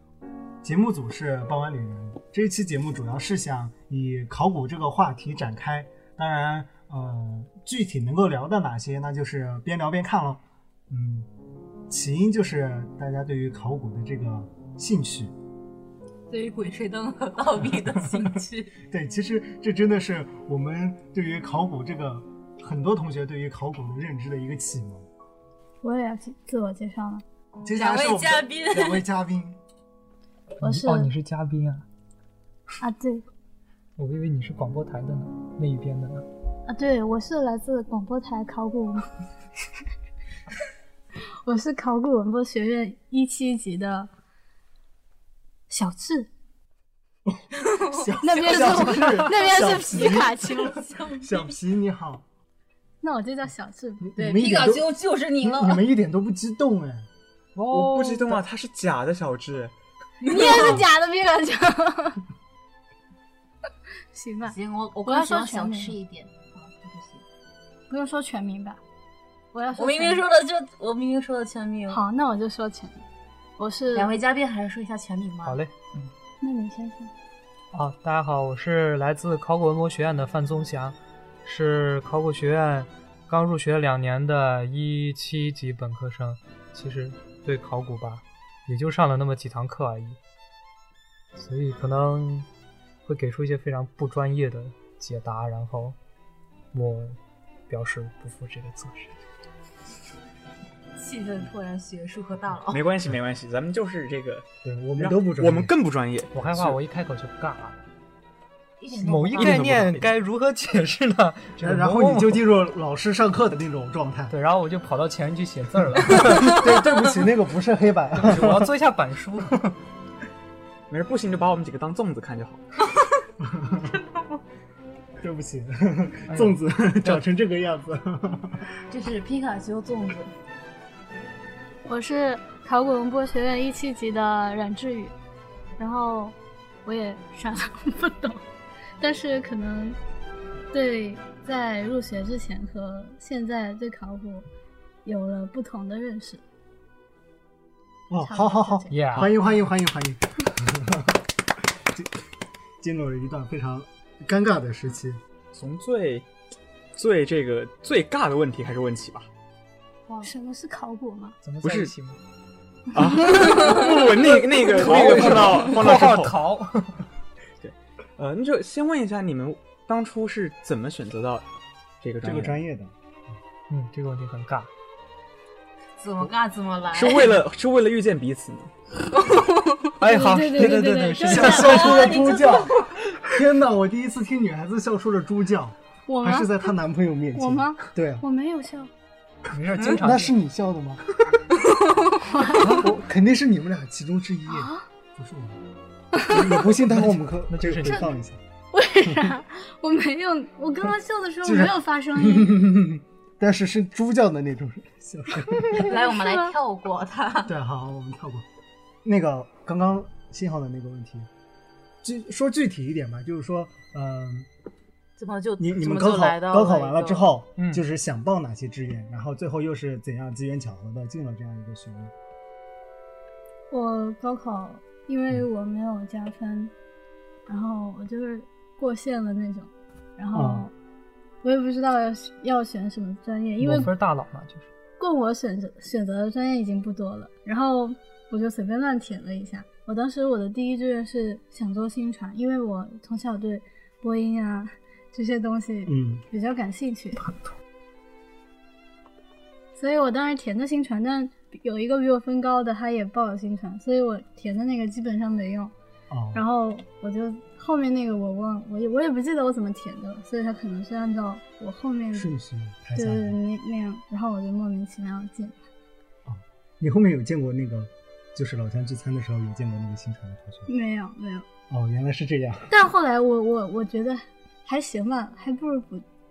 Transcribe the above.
节目组是傍晚旅人，这一期节目主要是想以考古这个话题展开，当然，呃，具体能够聊到哪些，那就是边聊边看喽。嗯，起因就是大家对于考古的这个兴趣，对于鬼吹灯和倒比的兴 趣，对，其实这真的是我们对于考古这个很多同学对于考古的认知的一个启蒙。我也要自自我介绍了。接下来是我们的两两位位嘉宾嘉宾，我是哦，你是嘉宾啊，啊，对我以为你是广播台的呢，那一边的呢。啊，对，我是来自广播台考古， 我是考古文博学院一七级的小智，小那边是小智那边是皮卡丘，小皮你好，那我就叫小智。你对，你们一皮点卡都丘就是你你了。你们一点都不激动哎。我哦不激动啊，他是假的小智。你也是假的皮卡丘。 行 吧，嗯行，我我我要更喜说欢小全名吃一点啊，对不起，不用说全名吧？我要说我明明全名说的就我明明说的全名。，好，那我就说全名。我是两位嘉宾还是说一下全名吧。好嘞。那你先说。啊，大家好，我是来自考古文博学院的范宗祥，是考古学院刚入学两年的一七级本科生。其实对考古吧，也就上了那么几堂课而已，所以可能会给出一些非常不专业的解答。然后我表示不负这个责任。气氛突然学术和大佬。没关系，没关系，咱们就是这个，对我们都不专业，我们更不专业。我害怕我一开口就尬了。一点都不某一尬概念该如何解释呢？这个呃然然后懵你就进入老师上课的那种状态。对，然后我就跑到前面去写字儿了。对，对不起，那个不是黑板。我要做一下板书。 没事，不行就把我们几个当粽子看就好。 对不起，粽子 长成这个样子。这是皮卡丘粽子，我是考古文博学院一七级的冉志宇，然后我也啥都不懂，但是可能对在入学之前和现在对考古有了不同的认识。哦，差不好多好好就，这样 Yeah 欢迎欢迎欢迎欢迎。 进进入了一段非常尴尬的时期。从最最这个最尬的问题开始问起吧。样什么是考古吗？怎么不在是一起吗？啊，不， 那个那个那个放到放到之括号后。逃。呃，那就先问一下你们当初是怎么选择到这个这个专业的？专业的，嗯，这个问题很尬。怎么尬怎么来。是为了是为了遇见彼此呢？哎，好，对对对对对对对，对是就是这样笑出了猪叫。天哪！我第一次听女孩子笑出了猪叫，我还吗是？在她男朋友面前。我吗？对啊。我没有笑，没事，经常那是你笑的吗？ 我肯定是你们俩其中之一，啊不是我。我不信，待会我们 可那就是可以放一下。为啥？我没有，我刚刚笑的时候就是没有发声音。嗯 但是是猪叫的那种笑声。来，我们来跳过它。 对，好，我们跳过。那个刚刚信号的那个问题，具说具体一点吧，就是说，嗯、怎么就你你们怎么高就考来到高考完一了个之，后，嗯就是想报哪些志愿，然后最后又是怎样机缘巧合的进了这样一个学院？我高考，因为嗯我没有加分，然后我就是过线了那种，然后啊哦我也不知道要要选什么专业，因为我分大佬嘛，就是供我选择选择的专业已经不多了，然后我就随便乱填了一下。我当时我的第一志愿是想做新传，因为我从小对播音啊这些东西嗯，比较感兴趣，所以我当时填的新传，但有一个比我分高的，他也报了新传，所以我填的那个基本上没用。哦，然后我就后面那个我忘，我也我也不记得我怎么填的了，所以他可能是按照我后面顺序排对下对对来。那那样，然后我就莫名其妙进了。你后面有见过那个，就是老乡聚餐的时候有见过那个新传的同学？没有没有，哦，原来是这样。但后来我我我觉得还行吧，还不如不，